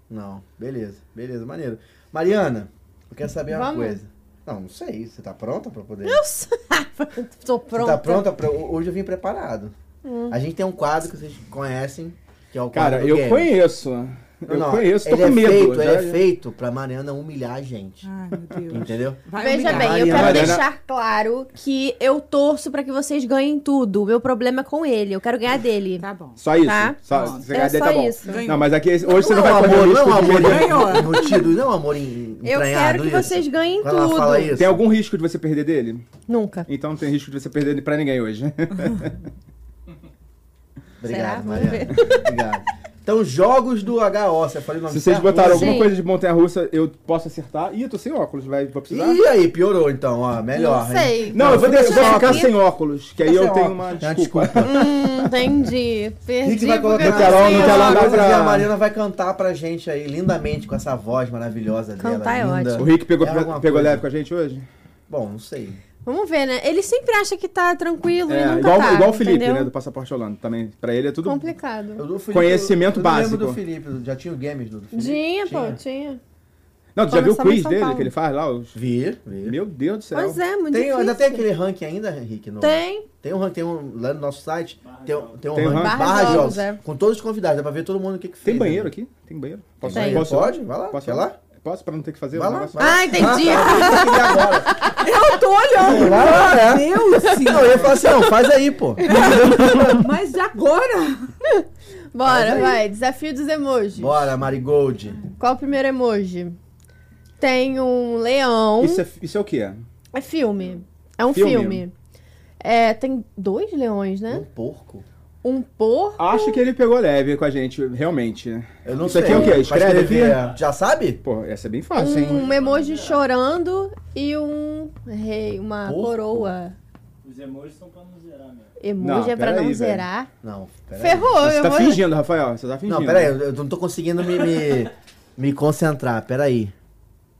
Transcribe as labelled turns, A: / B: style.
A: Não, beleza, beleza, maneiro. Mariana, eu quero saber uma
B: Vamos.
A: coisa. Não, não sei. Você tá pronta pra poder.
B: Nossa,
A: Você
B: Tô pronta. Hum.
A: tá pronta? Pra... Hoje eu vim preparado. A gente tem um quadro que vocês conhecem, que é o quadro.
C: Cara,
A: do
C: eu
A: game.
C: conheço.
A: Não,
C: eu
A: não,
C: conheço, tô
A: ele
C: com
A: é
C: medo.
A: Feito,
C: já-
A: ele é feito pra Mariana humilhar a gente.
D: Ai, meu Deus.
A: Entendeu?
D: Vai
B: Veja
D: humilhar.
B: bem, eu
A: Mariana.
B: quero
C: Mariana.
B: deixar claro que eu torço pra que vocês ganhem tudo. O meu problema é com ele, eu quero ganhar dele.
D: Tá bom.
C: Só isso.
B: Tá.
C: Só,
D: Pronto.
C: você
B: É
C: ganhar daí
B: só
C: tá bom.
B: isso.
C: Não, mas aqui hoje você não,
A: é
C: vai
A: um
C: correr
A: amor,
C: o
A: não é um
C: risco de-
A: amor
D: ganhou.
A: embutido, não é um amor em-
B: Eu
A: entranhado
B: quero que
A: isso.
B: vocês ganhem
A: Quando ela fala
B: tudo.
A: isso,
C: Tem algum risco de você perder dele?
B: Nunca.
C: Então não tem risco de você perder pra ninguém hoje.
A: Obrigado,
B: Será?
A: Mariana. Obrigado. Então, jogos do HO, você falou o nome
C: Se vocês
A: certo?
C: botaram alguma
B: Sim.
C: coisa de montanha-russa, eu posso acertar. Ih, eu tô sem óculos, vai, vou precisar?
A: Ih, tá aí, piorou então, ó, melhor.
B: Não
A: hein?
B: sei.
C: Não, eu vou, de- vou
B: Aqui?
C: ficar sem óculos, que aí eu tenho uma
A: Tem uma
C: desculpa.
B: Hum, entendi. Perdi.
A: Rick vai colocar
B: porque
C: No
B: não
C: telão, no
B: sei
C: telão
B: o
C: dá
B: nome.
C: pra-
A: E a Marina vai cantar pra gente aí, lindamente, com essa voz maravilhosa dela.
B: Cantar é
A: linda.
C: O Rick pegou,
A: É alguma
C: pegou
A: coisa.
C: leve com a gente hoje?
A: Bom, não sei.
B: Vamos ver, né? Ele sempre acha que tá tranquilo e nunca
C: É, igual,
B: tá,
C: igual o Felipe,
B: entendeu?
C: né, do Passaporte Holanda também. Pra ele é tudo...
B: Complicado.
A: Eu do Felipe-
C: Conhecimento
A: eu não lembro
C: básico.
A: do Felipe, do- já tinha o games do do Felipe.
B: Dinha, pô, tinha.
C: Não, tu já viu o
B: Começamos em
C: quiz
B: São
C: dele
B: Paulo.
C: que ele faz lá? Os...
A: Vi, vi.
C: Meu Deus do céu.
B: Pois é, muito
A: Tem, ainda
B: difícil.
A: tem aquele ranking ainda, Henrique? no-
B: Tem.
A: Tem um ranking, tem um, lá no nosso site, tem, um- tem um
C: Tem
A: ranking.
C: ranking.
A: Barra,
B: Barra
A: jogos,
B: jogos, é.
A: com todos os convidados, dá pra ver todo mundo o que que fez.
C: Tem banheiro
A: né?
C: aqui? Tem banheiro? Posso,
B: Tem.
C: posso
A: Pode? Vai lá,
C: Posso
A: quer lá?
C: Posso, pra não ter que fazer
A: Vai
C: o
A: lá,
C: negócio?
A: vai lá.
B: Ah, entendi.
C: um
D: Eu tô olhando.
A: Claro, né?
D: Meu Deus,
A: Não, eu ia falar assim, não, faz aí, pô.
D: mas agora?
B: Bora, vai. Desafio dos emojis.
A: Bora, Marigold.
B: Qual o primeiro emoji? Tem um leão.
C: Isso é, isso é o quê?
B: É filme. É um
C: Filme.
B: filme. É, tem dois leões, né?
A: Um porco.
C: Hum.
B: Um porco.
C: Acho que ele pegou leve com a gente, realmente.
A: Eu não
C: Isso
A: sei.
C: aqui é o quê?
A: Vai
C: Escreve
A: escrever.
C: aqui?
A: Já sabe?
C: Pô, essa é bem fácil, hein?
B: um emoji chorando e um rei, uma
A: Porco?
B: coroa.
E: Os emojis são pra não zerar né? mesmo.
B: Emoji
C: Não,
B: é pra não
C: peraí, velho.
B: zerar.
A: Não, peraí.
B: Ferrou,
C: Você tá
B: emoji.
C: fingindo, Rafael. Você tá fingindo.
A: Não, peraí, eu eu não tô conseguindo me, me, me concentrar, peraí.